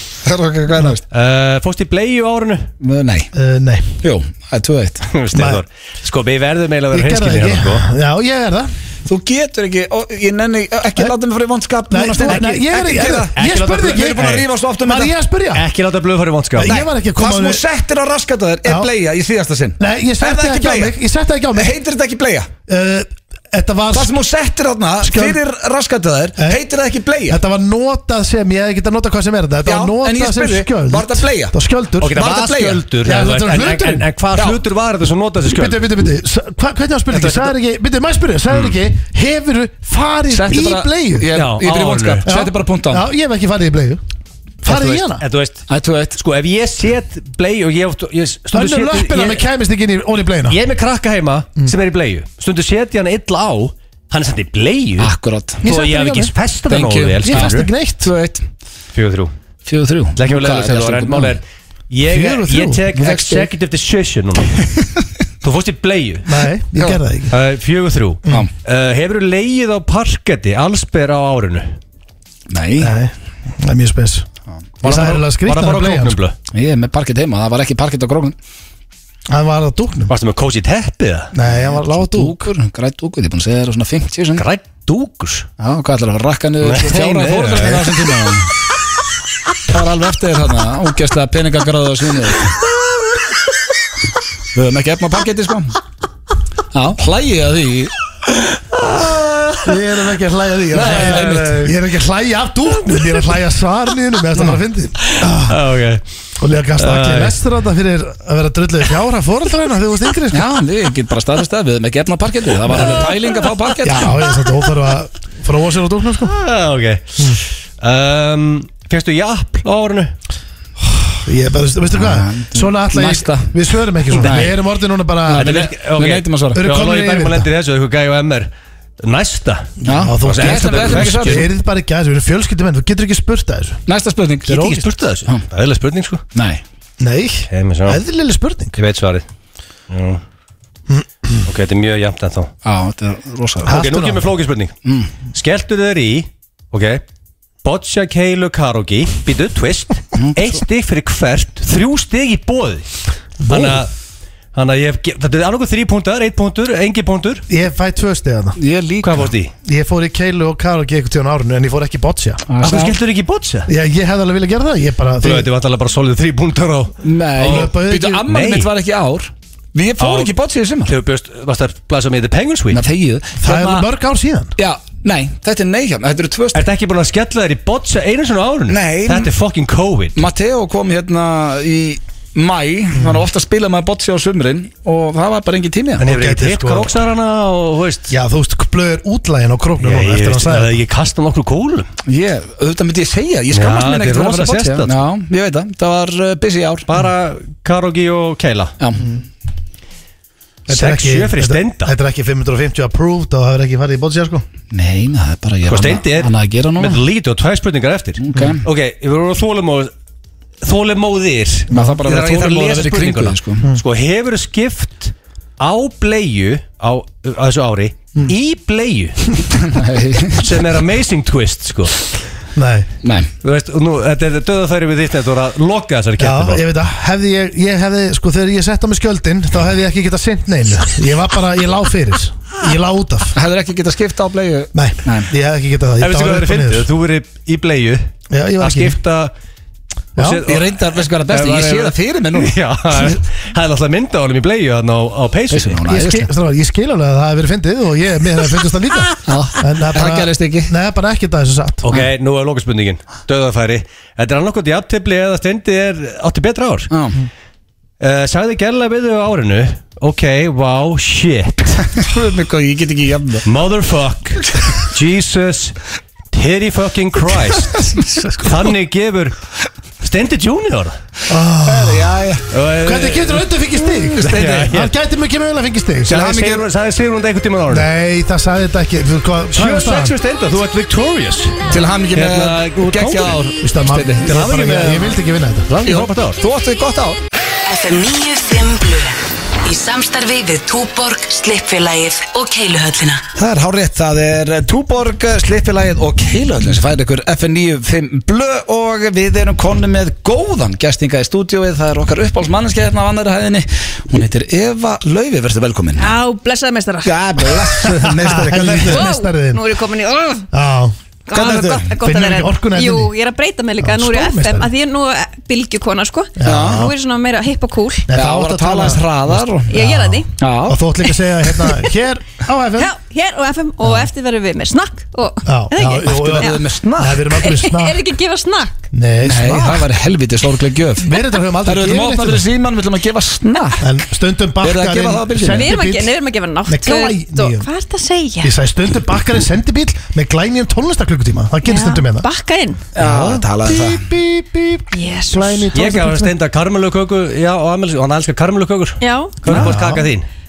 Það er okkar hvað næst uh, Fóst í bleiu á árinu Nei, Uh, nei, jú, það er 2-1 Steindór. Sko, við verðum eiginlega að ég vera gerði það hreinskilni ekki hérna, sko. Já, ég er það Þú getur ekki, og ég nenni ekki láta mig fyrir vondskap Nei, núna, þú, Steini. nei, ég er ekki, gera Ég Ekki láta spurði blöð- ekki við erum búin að Nei. rífa oss oft um Var þetta. ég að spurja? sko. Ekki láta blöð fara í vondskap Nei. Ég var ekki að koma Það sem með- þú settir á raskata þér er Já. bleia í síðasta sinn Nei, ég Er setti það ekki, ekki á bleia? mig Ég setti ekki á mig Heitir þetta ekki bleia? Uh, Þetta var, Það sem þú settir þarna Skal- fyrir raskata þér Nei. heitir þetta ekki bleia? þetta var notað sem Ég hef ekki að nota hvað sem er þetta Þetta Já, var en ég notað sem spurði, skjöld var þetta bleia? Það var skjöldur Ok, það Var var þetta bleia? skjöldur Já, en- þetta var en- hlutur. En, en hvað Já. hlutur var þetta sem notaði þessi skjöld? Bitti, bitti, bitti Hvernig var spurning? Sæður ekki, bitti, maður spurði Sæður ekki, hefur farið í bara- bleiðu? Ég, Já, ég á fyrir vondskap, árinu. settir bara punkt á Já, ég hef ekki farið í bleiðu Farið í hana En þú veist, Það er 2-1 sko, ef ég set bleið og ég, oft- ég stundum Önnur set- löppina ég- með Mm. kæmist ekki inn í onni bleiðina Ég er með krakka heima sem er í bleiðu Stundu setja hann illa á Hann er samt í bleiðu Ah, Akkurat Ég Þó setti ég hef hann ekki hjá mér. festað það Thank nógu you. vel Ég fæst ekki neitt 2-1 Fjögur þrjú 4-3 Það er sko. ekki mjög leiður sem það var En mál er Ég, Fjögur og þrjú? ég tek Þú fékkst þig. executive decision núna Þú fórst í bleiðu Nei, ég gerði það ekki uh, Fjögur þrjú Já. uh, Hefur þú leið á parketti allsber á árinu? Nei, Nei, það er mjög spes Var það Það er bara- alveg skrýtna Var það bara á sko? króknum blöð? ég er með parkett heima, það var ekki parkett á grókun Hann var á dúknum Varstu með cozy teppið það? Nei, hann var lág á dúk Dúkur, grætt dúkur, ég er búin að segja þér á svona 50 sinni. Grætt dúkus Já, hvað ætlar að fara að rakka niður Nei, fjóra nei, nei. fórhaldsmenn á þessum tíma Það var alveg eftir þér þarna Ógæslega peningagráðu á svinni Við höfum ekki efna á parketti sko Já, hlægið að því Ég er ekki að hlæja því Ég er Nei, að hlæja- nei, nei. Ég er ekki að hlæja af dúknum Ég er að hlæja svarniðinu Mér er þetta bara að fyndi okay. Og líka gasta Æ. allir vestur þetta fyrir að vera drullið fjára fóröldræna þegar þú varst yngri sko. Já, við getum bara staðist að við höfum ekki efna á parketti Það var alveg pæling að fá Já, parketti ég er þetta óþarf að fróa sér á dúknum sko. ah, okay. Hmm. um, Fyrstu jafn á árinu? Ég er bara, veistu- veistu hvað, svona alltaf Næsta. ég, Við svörum ekki svona, Nei. Ah, við erum orðin núna bara Nei, Þetta við- við neitum að svara. Eru Já, komin Logi yfir Bergmann þetta? lendir í þessu, þú gæði og MR Næsta Já, Já, þú það varst er ekki eftir að við ætlum ekki Þú svar erið bara ekki aðeins, við erum fjölskyldumenn, þú getur ekki spurt að þessu Næsta spurning Ég get ekki spurt það þessu Það er eðlileg spurning sko Nei, Nei, Ég með sjá. eðlileg spurning Ég veit svarið Já. Ok, þetta er mjög jafnt ennþá á, þetta er rosalega Ok, nú Aftur á. kemur flókið spurning Skelltu þeir í Ok Boccia, Keilu, Karogi Býtu, twist Eitt stig fyrir hvert Þrjú stig í bóði Þannig að Þannig að ég hef ge- Þetta er annarkoð þrý punktar Eitt punktur Engi punktur Ég fæ tvö stið hana Ég líka Hvað fórst í? Ég fór í Keilu og Karagi eitthvað tíðan árinu en ég fór ekki í boccia Af hverju Sá- skelltu ekki í Boccia? Já, ég hefði alveg viljað gera það, ég bara Þú veit, þetta var alltaf bara solið þrý punktar á Nei, Og- býtu, Nei. ammanum mitt var ekki í ár Við Á- fórum ekki í bótsið í sumar Þegar bjóst Varst það að blæsa með The Penguins Week Þannig að þegið Hérna, Það er mörg ár síðan Já, nei, þetta er neihjálm, þetta eru tvö stund Ertu ekki búin að skella þér í botsa einu svona árun? Nei. Þetta er fucking COVID Matteo kom hérna í mæ, hann var ofta að spila með botsi á sumrin og það var bara engin tími hérna. Hann það hefur gæti ekki hitt sko- króksarana og þú veist Já, þú veist, blöður útlægin á króknum Ég, núna ég, eftir að hann veist, að sagði ég kasta nokkru kólum Ég, auðvitað myndi ég segja, ég skammast Já, mér ekkert fyrir að þetta er rosalega vera sérstakt. botsi Já, ég veit það, það var uh, busy ár Bara karogi og keila Já, Þetta er 6 ekki- 7 fyrir þetta- steinda Þetta er ekki 550 approved og það er ekki farið í boccia sko neina, það er bara ég Hvað Sko, steindi er Mm. hann að gera núna Mm. með lít og tvær spurningar eftir Ok. Ok, ég verður að þólum og þólemóðir Maður þarf bara að vera Ég þarf- ég þarf þolinmóður að lesa vera í kringum spurninguna. þig, sko. Sko, hefur skipt á bleiu á, á þessu ári í bleiu Nei, sem er amazing twist sko. Nei sko. nei Þú veist, og nú, þetta er döðafæri við þitt þetta voru að loka þessari Já, keppni ég veit að, hefði ég, ég hefði, sko, þegar ég sett á mig skjöldin, þá hefði ég ekki getað sint neinu. Ég var bara, ég lá fyrir, ég lá út af. Hefur ekki getað skipta á bleiðu Nei, Nei. ég hefði ekki getað það. Ef veistu hvað það er fyndið, þú verið í bleiu Já, ég að var ekki. skipta Já, Ég reyndar, veistu hvað er best Ég sé það fyrir mig nú Já, það er það er alltaf mynda á honum í bleiu hann á, á peysunni Peysunni, hún Ég skil, æðisleg. strafar, ég skil alveg að það hefði verið fyndið og ég, mér hefði fyndist það líka. Já, En það gerðist ekki. Nei, bara ekki það þessu satt. Ok, nú er lokaspurningin, döðafæri Þetta er annarkot í aftefli eða stendi er átti betra ár uh, Já. Sagði gerlega við þau á árinu Ok, wow, shit Guð minn góður, Ég get ekki jafn Motherfuck Jesus Titty fucking Christ Þannig gefur Stendi Junior Hvernig getur hann undan fengið stig? Steindi. Hann gæti mjög kemur að fengið stig. hann ekki- Sæði Sigrun þetta einhvern tímann á árinu Nei, það sagði þetta ekki. Þú, hvað, hvað 76 er staðan? fyrir Steindi, þú ert victorious Til hann ekki Hérna, með úr geggja ár kóngurinn. Veistu að maður- Steindi. þetta er Hamingju bara- með- Ég vildi ekki vinna þetta. Rangi Jú, frábært ár Þú áttu þig gott ár FM 95 Blu Í samstarfi við Túborg, Slippfélagið og Keiluhöllina Það er hárrétt, það er Túborg, Slippilagið og Keilöldin sem færi ykkur FN95 blö og við erum konni með góðan gestinga í stúdíóið, það er okkar uppáhaldsmanniski hérna á annari hæðinni, hún heitir Eva Lauvi, verður velkomin Á, blessaði meistara Já, blessuð meistari, Helviti. hvernig ertu? Vó, meistariðin. Nú er ég komin í oh, Já. Hvernig ertu? gott, gott Finnur að vera hérna. ekki orkuna í Jú, henni? ég er að breyta mig líka, Já, nú er ég stórmeistari. FM Að því ég er nú bylgjukona, sko Nú er ég svona meira hipp og cool Nei, Já, það það átt voru að tala eins hraðar og... Ég gera því Og Já, þú ætlum ekki að segja hérna Hér á FM Já, hér og FM og eftir verðum við með snakk og, Já, er það já, ekki? jú, þú jú. verður með snakk Nei, við erum aldrei með Er snakk ekki að gefa snakk? Nei, Nei, snakk það var helviti sorgleg gjöf Við erum þetta höfum Það aldrei eru gefið þetta mótna neitt fyrir síman, við ætlum að gefa snakk En stundum Eruð þið að gefa það á bakkarinn bylgjunni? Við erum að, ge- nei, við erum að gefa Nei, nátt glæ- og nýjum. hvað er það að segja? Ég sagði stundum bakkarinn sendibíl Með glænýjum tónlistarklukkutíma Það gerist stundum hérna. með það Bakka inn Já, það talaði um það Bíp, bíp, bíp Jesús. Glænýjum Ég gaf tónlistarklukkutíma Steinda karmeluköku Já, og Amelis, og hann elskar karmelukökur Já, Körbótt kaka þín